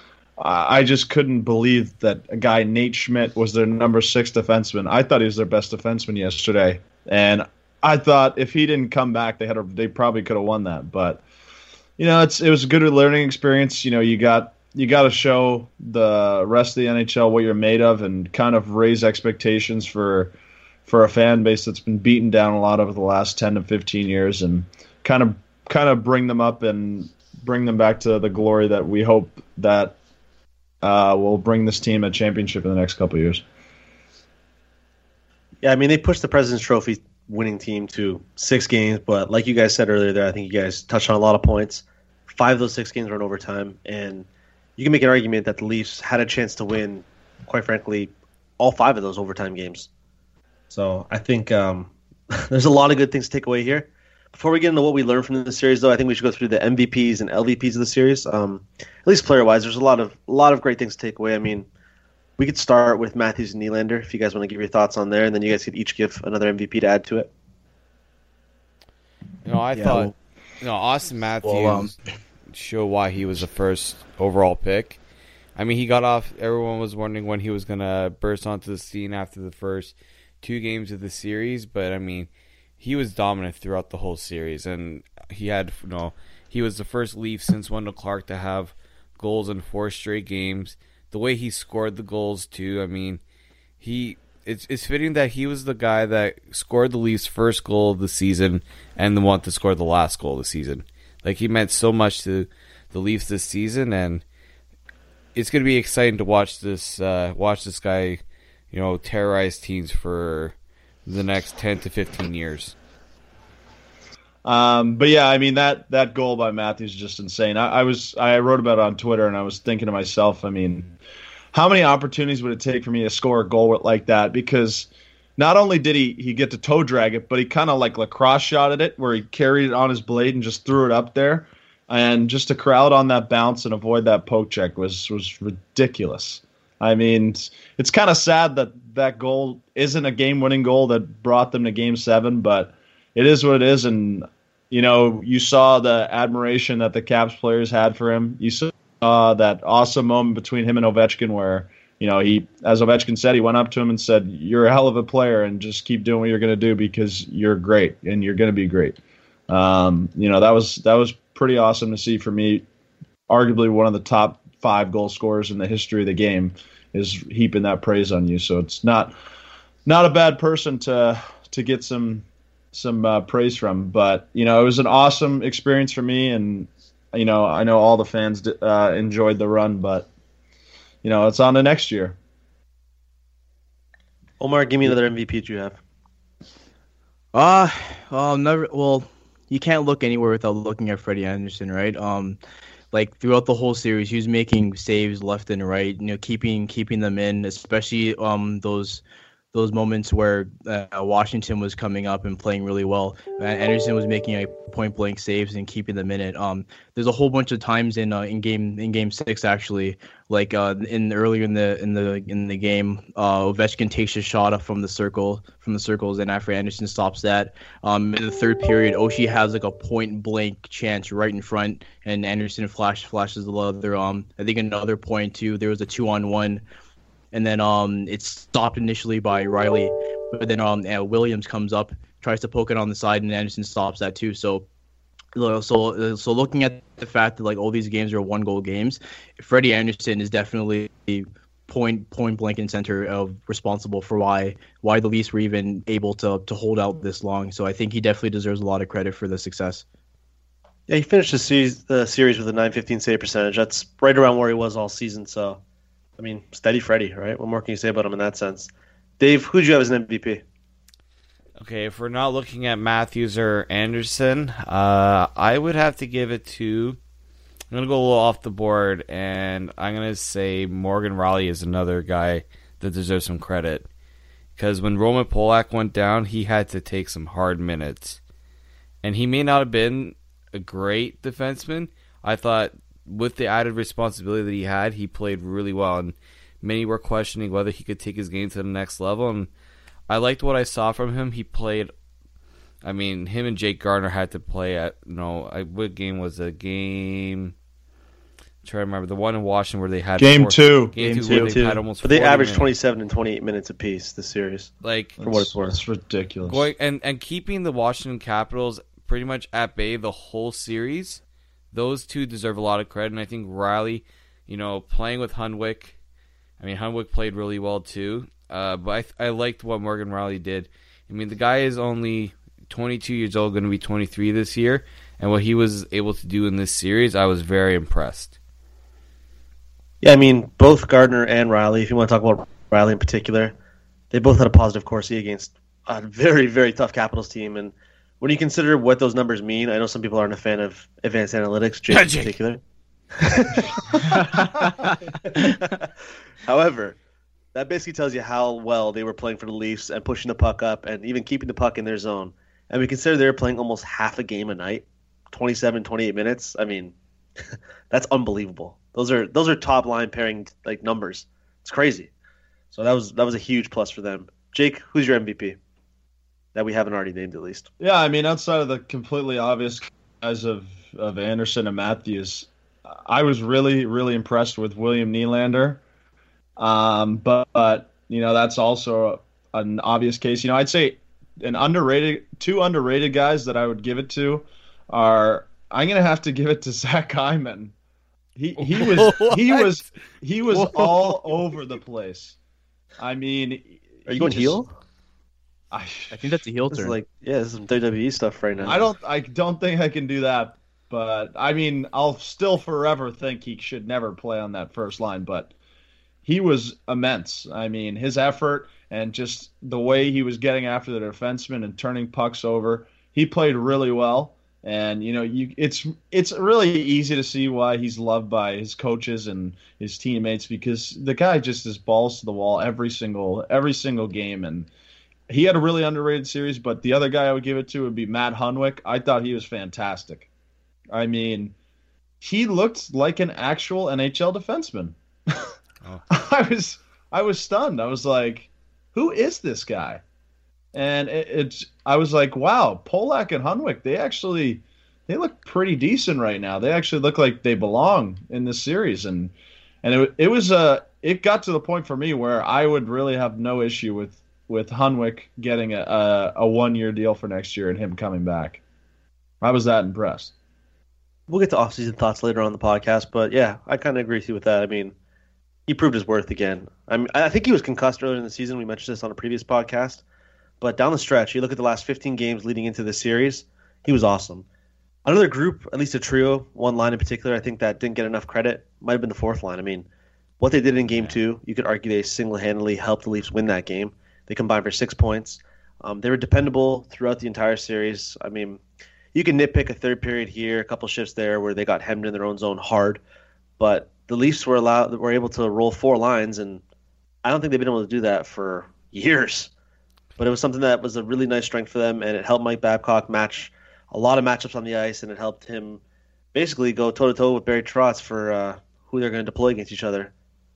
I just couldn't believe that a guy Nate Schmidt was their number six defenseman. I thought he was their best defenseman yesterday, and I thought if he didn't come back, they had a, they probably could have won that. But you know, it's it was a good learning experience. You know, you got you got to show the rest of the NHL what you're made of, and kind of raise expectations for for a fan base that's been beaten down a lot over the last 10 to 15 years and kind of kind of bring them up and bring them back to the glory that we hope that uh, will bring this team a championship in the next couple years. Yeah, I mean they pushed the President's Trophy winning team to six games, but like you guys said earlier, there I think you guys touched on a lot of points. Five of those six games were in overtime, and you can make an argument that the Leafs had a chance to win. Quite frankly, all five of those overtime games. So I think um, there's a lot of good things to take away here. Before we get into what we learned from the series, though, I think we should go through the MVPs and LVPs of the series. Um, at least player-wise, there's a lot of a lot of great things to take away. I mean, we could start with Matthews and Nylander if you guys want to give your thoughts on there, and then you guys could each give another MVP to add to it. You know, I yeah, thought well, you know Auston Matthews well, um, show why he was the first overall pick. I mean, he got off. Everyone was wondering when he was gonna burst onto the scene after the first two games of the series, but I mean, he was dominant throughout the whole series, and he had you know he was the first Leaf since Wendel Clark to have goals in four straight games. The way he scored the goals too, I mean, he it's it's fitting that he was the guy that scored the Leafs' first goal of the season and the one to score the last goal of the season. Like he meant so much to the Leafs this season, and it's going to be exciting to watch this uh, watch this guy you know, terrorize teams for the next 10 to 15 years. Um, but yeah, I mean that that goal by Matthews is just insane. I, I, was I wrote about it on Twitter and I was thinking to myself, I mean, how many opportunities would it take for me to score a goal like that? Because not only did he he get to toe drag it, but he kind of like lacrosse shot at it, where he carried it on his blade and just threw it up there, and just to crowd on that bounce and avoid that poke check was was ridiculous. I mean, it's, kind of sad that that goal isn't a game winning goal that brought them to Game Seven, but it is what it is, and you know you saw the admiration that the Caps players had for him. You saw that awesome moment between him and Ovechkin where you know, he, as Ovechkin said, he went up to him and said, "You're a hell of a player, and just keep doing what you're going to do because you're great and you're going to be great." Um, you know, that was that was pretty awesome to see for me. Arguably one of the top five goal scorers in the history of the game is heaping that praise on you. So it's not not a bad person to to get some some uh, praise from. But you know, it was an awesome experience for me, and you know, I know all the fans uh, enjoyed the run, but you know, it's on to next year. Omar, give me another MVP you have. Uh, well, never. Well, you can't look anywhere without looking at Freddie Andersen, right? Um, like throughout the whole series, he was making saves left and right. You know, keeping keeping them in, especially um those those moments where uh, Washington was coming up and playing really well. Uh, Andersen was making a point blank saves and keeping them in it. Um, there's a whole bunch of times in uh, in game in game six actually, like uh, in earlier in the in the in the game, uh, Ovechkin takes a shot up from the circle from the circles, and after Andersen stops that, um, in the third period, Oshie has like a point blank chance right in front, and Andersen flash flashes the other. Um, I think another point too. There was a two on one and then um it's stopped initially by Rielly, but then um uh, Williams comes up, tries to poke it on the side, and Andersen stops that too. So. So, so looking at the fact that like all these games are one goal games, Freddie Andersen is definitely point point blank in center of responsible for why why the Leafs were even able to to hold out this long. So I think he definitely deserves a lot of credit for the success. Yeah, he finished the series the series with a 915 save percentage. That's right around where he was all season. So I mean, steady Freddie, right? What more can you say about him in that sense? Dave, who do you have as an MVP? Okay, if we're not looking at Matthews or Andersen, uh, I would have to give it to. I'm gonna go a little off the board, and I'm gonna say Morgan Rielly is another guy that deserves some credit because when Roman Polak went down, he had to take some hard minutes, and he may not have been a great defenseman. I thought with the added responsibility that he had, he played really well. And many were questioning whether he could take his game to the next level. And I liked what I saw from him. He played. I mean, him and Jake Gardiner had to play at you know I, what game was a game? I'm trying to remember the one in Washington where they had game four, two, game, game two, two, had almost. But they averaged minutes. 27 and 28 minutes apiece this series. Like for what it's worth, it's ridiculous. Going and and keeping the Washington Capitals pretty much at bay the whole series those two deserve a lot of credit. And I think Rielly, you know, playing with Hunwick, I mean, Hunwick played really well too. Uh, but I, I liked what Morgan Rielly did. I mean, the guy is only 22 years old, going to be 23 this year. And what he was able to do in this series, I was very impressed. Yeah, I mean, both Gardiner and Rielly, if you want to talk about Rielly in particular, they both had a positive Corsi against a very, very tough Capitals team. And when you consider what those numbers mean, I know some people aren't a fan of advanced analytics, Jake in particular. However, that basically tells you how well they were playing for the Leafs and pushing the puck up and even keeping the puck in their zone. And we consider they were playing almost half a game a night, 27, 28 minutes. I mean, that's unbelievable. Those are those are top line pairing like numbers. It's crazy. So that was that was a huge plus for them. Jake, who's your MVP? That we haven't already named at least. Yeah, I mean, outside of the completely obvious guys of of Andersen and Matthews, I was really really impressed with William Nylander. Um, but, but you know that's also an obvious case. You know, I'd say an underrated two underrated guys that I would give it to are I'm gonna have to give it to Zach Hyman. He he was he was he was all over the place. I mean, are you going just, heel? I, I think that's a heel turn. Like, yeah, this is some WWE stuff right now. I don't, I don't think I can do that. But I mean, I'll still forever think he should never play on that first line. But he was immense. I mean, his effort and just the way he was getting after the defenseman and turning pucks over, he played really well. And you know, you it's it's really easy to see why he's loved by his coaches and his teammates because the guy just is balls to the wall every single every single game and he had a really underrated series, but the other guy I would give it to would be Matt Hunwick. I thought he was fantastic. I mean, he looked like an actual NHL defenseman. oh. I was I was stunned. I was like, who is this guy? And it, it's I was like, wow, Polak and Hunwick, they actually they look pretty decent right now. They actually look like they belong in this series, and and it it was a uh, it got to the point for me where I would really have no issue with with Hunwick getting a a, a one year deal for next year and him coming back. I was that impressed. We'll get to offseason thoughts later on the podcast, but yeah, I kind of agree with you with that. I mean, he proved his worth again. I mean, I think he was concussed earlier in the season. We mentioned this on a previous podcast, but down the stretch, you look at the last 15 games leading into this series, he was awesome. Another group, at least a trio, one line in particular, I think that didn't get enough credit might have been the fourth line. I mean, what they did in game two, you could argue they single handedly helped the Leafs win that game. They combined for six points. Um, they were dependable throughout the entire series. I mean, you can nitpick a third period here, a couple shifts there where they got hemmed in their own zone hard, but the Leafs were allowed were able to roll four lines, and I don't think they've been able to do that for years. But it was something that was a really nice strength for them, and it helped Mike Babcock match a lot of matchups on the ice, and it helped him basically go toe to toe with Barry Trotz for uh, who they're going to deploy against each other.